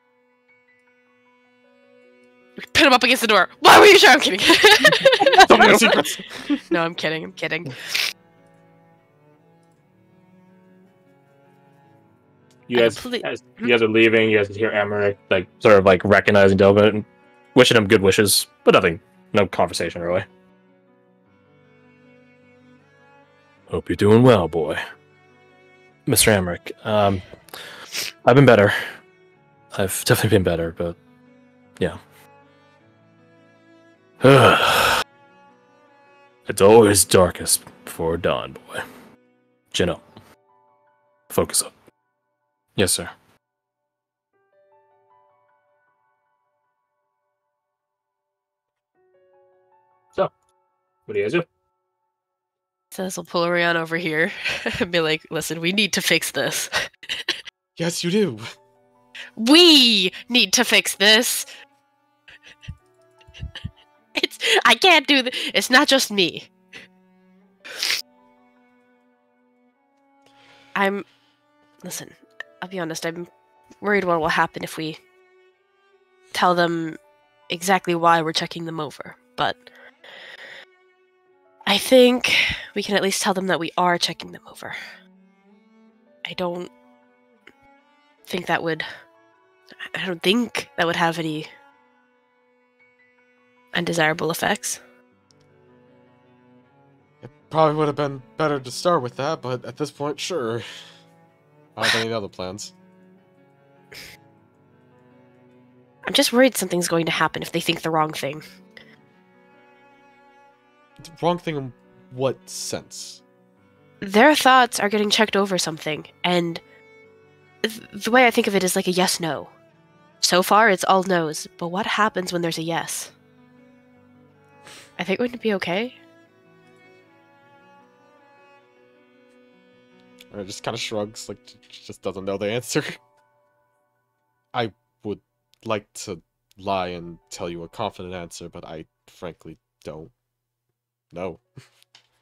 Put him up against the door. Why were you sure? I'm kidding. So many secrets. no, I'm kidding. I'm kidding. you guys, complete- as you guys are leaving. You guys hear Emmerich like sort of like recognizing Delvin and wishing him good wishes, but nothing, no conversation really. Hope you're doing well, boy. Mr. Emmerich, um, I've been better. I've definitely been better, but yeah. it's always darkest before dawn, boy. Chin up. Focus up. Yes, sir. So, what do you guys do? So this will pull Orion over here and be like, listen, we need to fix this. yes, you do. We need to fix this. I can't do this. It's not just me. I'm listen, I'll be honest, I'm worried what will happen if we tell them exactly why we're checking them over. But I think we can at least tell them that we are checking them over. I don't think that would I don't think that would have any undesirable effects. It probably would have been better to start with that, but at this point, sure. I don't have any other plans. I'm just worried something's going to happen if they think the wrong thing. The wrong thing in what sense? Their thoughts are getting checked over something, and th- the way I think of it is like a yes no. So far, it's all no's, but what happens when there's a yes? I think wouldn't it be okay? Or it just kind of shrugs, like just doesn't know the answer. I would like to lie and tell you a confident answer, but I frankly don't know.